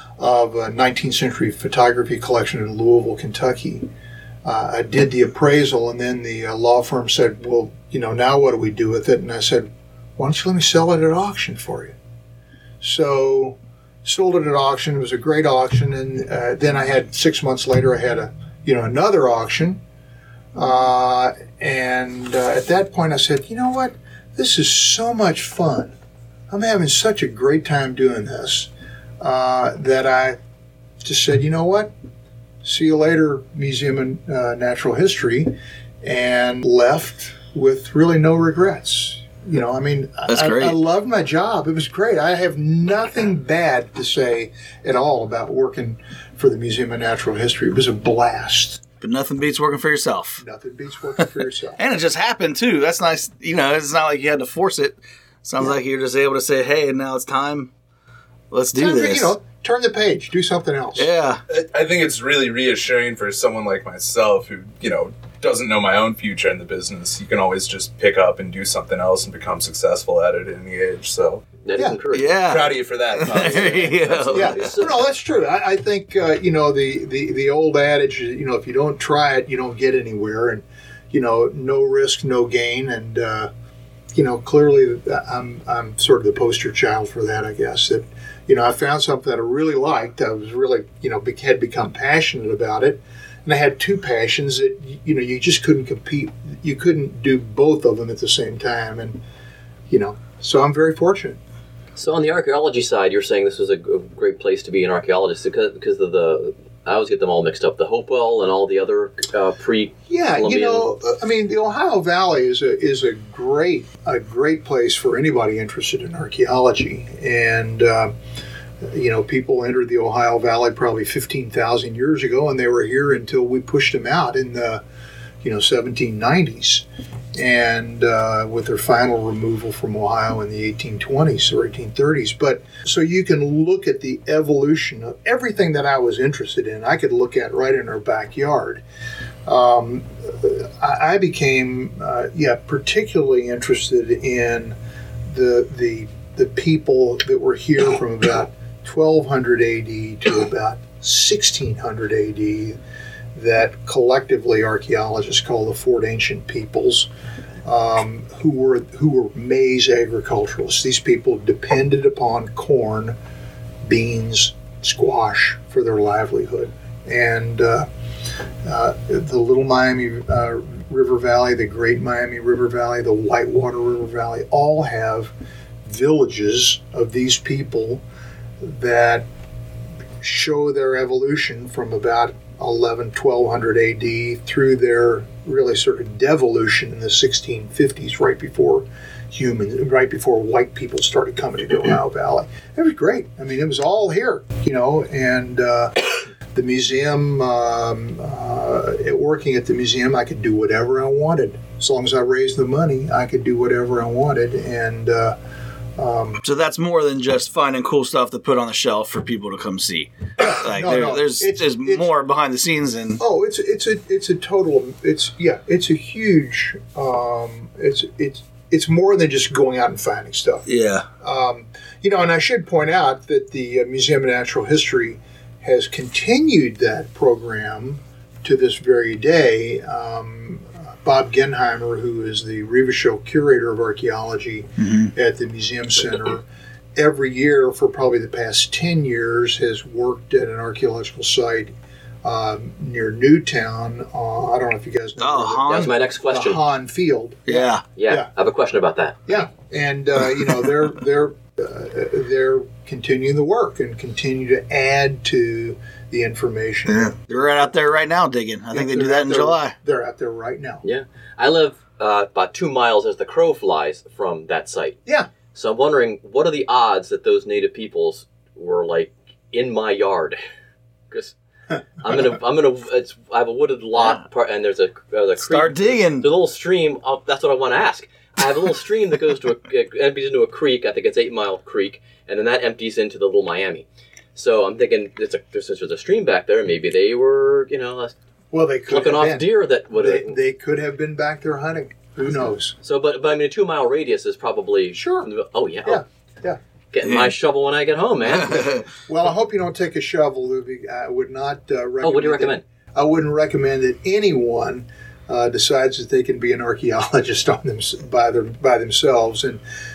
of a 19th century photography collection in Louisville, Kentucky. Uh, I did the appraisal, and then the uh, law firm said, Well, you know, now what do we do with it? And I said, Why don't you let me sell it at auction for you? So, sold it at auction. It was a great auction, and uh, then I had six months later, I had a you know another auction, uh, and uh, at that point, I said, you know what, this is so much fun. I'm having such a great time doing this uh, that I just said, you know what, see you later, Museum of uh, Natural History, and left with really no regrets. You know, I mean, I. I loved my job. It was great. I have nothing bad to say at all about working for the Museum of Natural History. It was a blast. But nothing beats working for yourself. Nothing beats working for yourself. And it just happened too. That's nice. You know, it's not like you had to force it. Sounds like you're just able to say, "Hey, now it's time. Let's do Time for, this." you know, turn the page, do something else. yeah, I- I think it's really reassuring for someone like myself who, you know, doesn't know my own future in the business. You can always just pick up and do something else and become successful at it at any age. So That is Yeah. encouraging. yeah. proud of you for that. Thomas. There you go. Yeah, no, that's true. I, I think uh, you know the, the the old adage. You know, if you don't try it, you don't get anywhere, and you know, no risk, no gain, and uh, you know, clearly, I'm I'm sort of the poster child for that. I guess that you know, I found something that I really liked. I was really you know had become passionate about it, and I had two passions that you know you just couldn't compete. You couldn't do both of them at the same time, and you know, so I'm very fortunate. So on the archaeology side, you're saying this was a, g- a great place to be an archaeologist because because of the I always get them all mixed up. The Hopewell and all the other uh, pre. Yeah, you know, I mean, the Ohio Valley is a is a great a great place for anybody interested in archaeology, and uh, you know, people entered the Ohio Valley probably fifteen thousand years ago, and they were here until we pushed them out in the you know 1790s, and uh, with their final removal from Ohio in the 1820s or 1830s. But so you can look at the evolution of everything that I was interested in. I could look at right in our backyard. Um, I I became, uh, yeah, particularly interested in the the the people that were here from about 1200 AD to about 1600 AD that collectively archaeologists call the Fort Ancient Peoples, um, who were who were maize agriculturalists. These people depended upon corn, beans, squash for their livelihood, and uh, uh, the Little Miami uh, River Valley, the Great Miami River Valley, the Whitewater River Valley, all have villages of these people that show their evolution from about 11 1200 AD through their really sort of devolution in the 1650s, right before humans, right before white people started coming to the Ohio Valley. It was great. I mean, it was all here, you know, and uh, the museum, um, uh, working at the museum, I could do whatever I wanted. As long as I raised the money, I could do whatever I wanted. And uh, So that's more than just finding cool stuff to put on the shelf for people to come see. Like No, there, no, there's it's- there's it's- more behind the scenes and Oh, it's it's a it's a total it's yeah it's a huge um, it's it's it's more than just going out and finding stuff. yeah. Um, you know, and I should point out that the uh, Museum of Natural History has continued that program to this very day. Um, Bob Genheimer, who is the Rieveschl Curator of Archaeology at the Museum Center, every year for probably the past 10 years has worked at an archaeological site um, near Newtown. Uh, I don't know if you guys know Oh, where the- Hahn. That's my next the question. Hahn Field. Yeah. Yeah, Yeah. I have a question about that. Yeah, and uh, you know they're they're uh, they're continuing the work and continue to add to the information. Yeah. They're right out there right now digging. I think they do that in there- July. They're out there right now. Yeah, I live uh, about two miles as the crow flies from that site. Yeah, So I'm wondering, what are the odds that those native peoples were like in my yard? Because I'm gonna, I'm gonna, it's, I have a wooded lot, part, and there's a, there's a Start creek, digging. the little stream. Oh, that's what I want to ask. I have a little stream that goes to a, empties into a creek. I think it's Eight Mile Creek, and then that empties into the Little Miami. So I'm thinking, it's a, there's, there's a stream back there. Maybe they were, you know, well they could flipping have off been. deer that would. They, they could have been back there hunting. Who knows? So, but, but I mean, a two mile radius is probably Sure. Oh yeah, Yeah, Oh, yeah. getting my shovel when I get home, man. Well, I hope you don't take a shovel. Luby. I would not uh, recommend. oh, what do you that- recommend? I wouldn't recommend that anyone uh, decides that they can be an archaeologist on them by their, by themselves, and